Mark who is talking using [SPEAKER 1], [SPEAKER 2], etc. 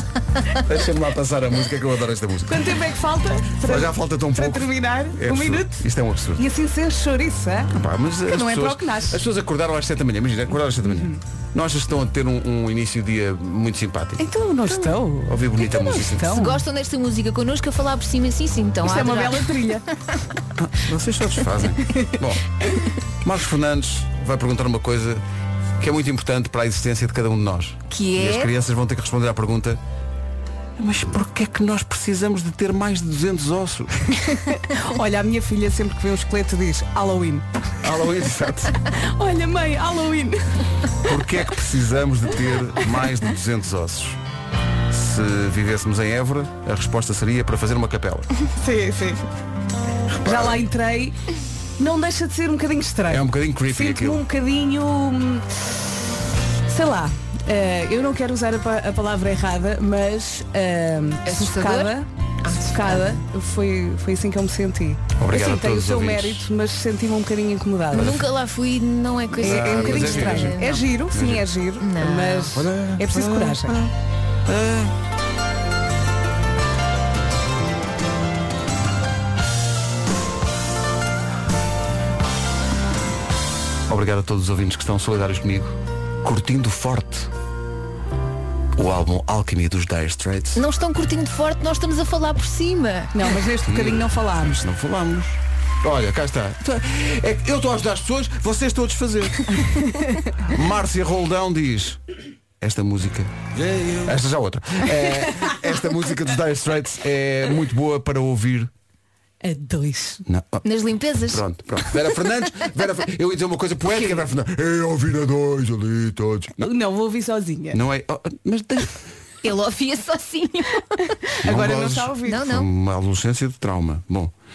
[SPEAKER 1] Deixa-me lá passar a música que eu adoro esta música.
[SPEAKER 2] Quanto tempo é que falta?
[SPEAKER 1] Mas Então, já falta tão
[SPEAKER 2] para
[SPEAKER 1] pouco.
[SPEAKER 2] terminar?
[SPEAKER 1] É
[SPEAKER 2] um
[SPEAKER 1] absurdo.
[SPEAKER 2] minuto?
[SPEAKER 1] Isto é um absurdo.
[SPEAKER 2] E assim ser chouriça?
[SPEAKER 1] Pá, mas as
[SPEAKER 2] não é para
[SPEAKER 1] pessoas-
[SPEAKER 2] o que nasce. Uhum.
[SPEAKER 1] As pessoas acordaram às 7 da manhã, imagina, acordaram às 7 da manhã. Não achas que estão a ter um, um início de dia muito simpático?
[SPEAKER 2] Então não estou.
[SPEAKER 1] Ouvi bonita
[SPEAKER 2] então não
[SPEAKER 1] música.
[SPEAKER 2] Estão.
[SPEAKER 3] Se gostam desta música connosco a falar por cima, sim, sim, então
[SPEAKER 2] Isto
[SPEAKER 3] a
[SPEAKER 2] é uma
[SPEAKER 3] adorar.
[SPEAKER 2] bela trilha.
[SPEAKER 1] Vocês todos fazem. Bom, Marcos Fernandes vai perguntar uma coisa que é muito importante para a existência de cada um de nós.
[SPEAKER 3] Que
[SPEAKER 1] E
[SPEAKER 3] é?
[SPEAKER 1] as crianças vão ter que responder à pergunta mas porquê é que nós precisamos de ter mais de 200 ossos?
[SPEAKER 2] Olha, a minha filha sempre que vê um esqueleto diz Halloween.
[SPEAKER 1] Halloween, exato.
[SPEAKER 2] Olha mãe, Halloween.
[SPEAKER 1] Porquê é que precisamos de ter mais de 200 ossos? Se vivêssemos em Évora, a resposta seria para fazer uma capela.
[SPEAKER 2] Sim, sim. Já lá entrei. Não deixa de ser um bocadinho estranho.
[SPEAKER 1] É um bocadinho creepy
[SPEAKER 2] Sinto-me
[SPEAKER 1] aquilo.
[SPEAKER 2] um bocadinho. hum, Sei lá. eh, eu não quero usar a, pa- a palavra errada, mas uh,
[SPEAKER 3] Assustador?
[SPEAKER 2] sufocada.
[SPEAKER 3] Ah,
[SPEAKER 2] Sufocada. Foi, foi assim que eu me senti.
[SPEAKER 1] Obrigado
[SPEAKER 2] assim,
[SPEAKER 1] a
[SPEAKER 2] tem o
[SPEAKER 1] todos os
[SPEAKER 2] seu
[SPEAKER 1] ouvintes.
[SPEAKER 2] mérito, mas senti-me um bocadinho incomodada.
[SPEAKER 3] Nunca lá fui, não é coisa.
[SPEAKER 2] É,
[SPEAKER 1] Ah,
[SPEAKER 2] é um
[SPEAKER 1] mas
[SPEAKER 2] bocadinho
[SPEAKER 1] é giro, é
[SPEAKER 2] estranho.
[SPEAKER 1] giro.
[SPEAKER 2] É giro, sim, é giro,
[SPEAKER 3] Não.
[SPEAKER 2] mas é preciso coragem.
[SPEAKER 1] Obrigado a todos os ouvintes que estão solidários comigo, curtindo forte o álbum Alchemy dos Dire Straits.
[SPEAKER 3] Não estão curtindo forte, nós estamos a falar por cima.
[SPEAKER 2] Não, mas
[SPEAKER 1] Hum.
[SPEAKER 2] neste bocadinho não falámos.
[SPEAKER 1] Não falamos. Olha, cá está. É que eu estou a ajudar as pessoas, vocês estão a desfazer. Márcia Roldão diz. Esta música. Esta já é outra. É, esta música dos Dire Straits é muito boa para ouvir.
[SPEAKER 2] A dois.
[SPEAKER 1] Não, oh,
[SPEAKER 3] Nas limpezas.
[SPEAKER 1] Pronto, pronto. Vera Fernandes, Vera Fer- eu ia dizer uma coisa poética, Vera Fernandes. Eu ouvi a dois ali todos. Não,
[SPEAKER 2] Não, vou ouvir sozinha.
[SPEAKER 1] não é. oh, mas tem-
[SPEAKER 3] Ele ouvia sozinho.
[SPEAKER 2] Agora
[SPEAKER 1] gozes.
[SPEAKER 2] não está a ouvir.
[SPEAKER 3] Não,
[SPEAKER 1] Foi
[SPEAKER 3] não.
[SPEAKER 1] Uma adolescência de trauma. Bom,